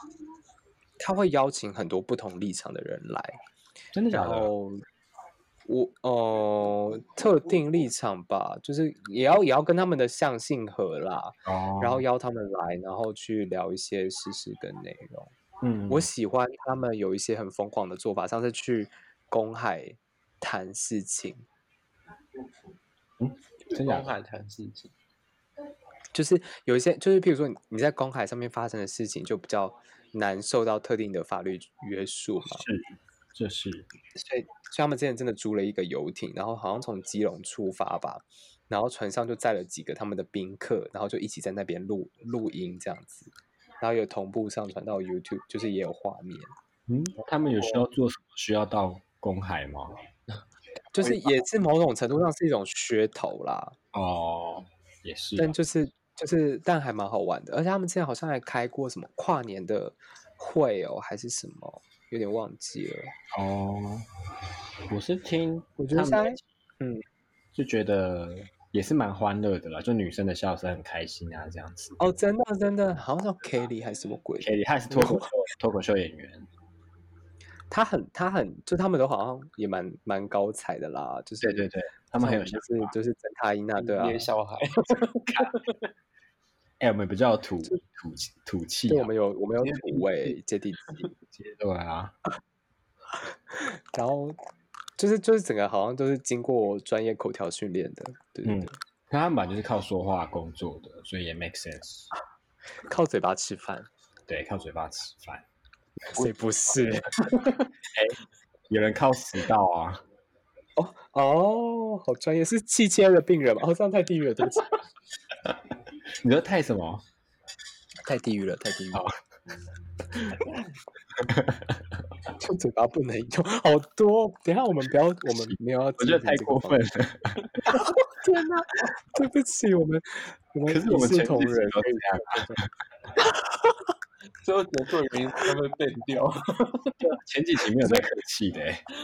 他会邀请很多不同立场的人来，真的假然的？后我呃特定立场吧，就是也要也要跟他们的象性合啦，哦然后邀他们来，然后去聊一些事实跟内容。嗯，我喜欢他们有一些很疯狂的做法，上次去公海谈事情，真假东的？海谈事情，就是有一些就是譬如说你你在公海上面发生的事情就比较难受到特定的法律约束嘛，是，这是所以，所以他们之前真的租了一个游艇，然后好像从基隆出发吧，然后船上就载了几个他们的宾客，然后就一起在那边录录音这样子，然后有同步上传到 YouTube，就是也有画面，嗯，他们有需要哦做什么？需要到公海吗？就是也是某种程度上是一种噱头啦，哦，也是啊、但就是就是但还蛮好玩的，而且他们之前好像还开过什么跨年的会哦，还是什么，有点忘记了。哦，我是听我觉得他们现在嗯，就觉得也是蛮欢乐的啦，就女生的笑声很开心啊，这样子。哦，真的真的，好像叫 Kelly 还是什么鬼的 k 她也是脱口秀脱口秀演员，他很他很，就他们都好像也蛮蛮高才的啦，就是对对对，他们很有像想我们法。就是就是曾塔伊娜对啊，野小孩，哎、我们比较土土气土气、对啊我，们有我们有接地土味接地气，对啊，然后就是就是整个好像都是经过专业口条训练的，对对嗯对，可他们本来就是靠说话工作的，所以也 make sense。靠嘴巴吃饭，对，靠嘴巴吃饭，谁不是？ 有人靠食道啊，哦哦，好专业，是气切的病人吗？哦，这样太地狱了，对不 起，你说太什么？太地狱了，太地狱 好了。就嘴巴不能用，好多。等一下我们不要，我们没有要我进觉行这个方面，得太过分了。天哪、 对不起，我们我们可是我一们视前同几 集仁都这样 最后结束的原因是因为被掉。前几集没有在客气的、欸，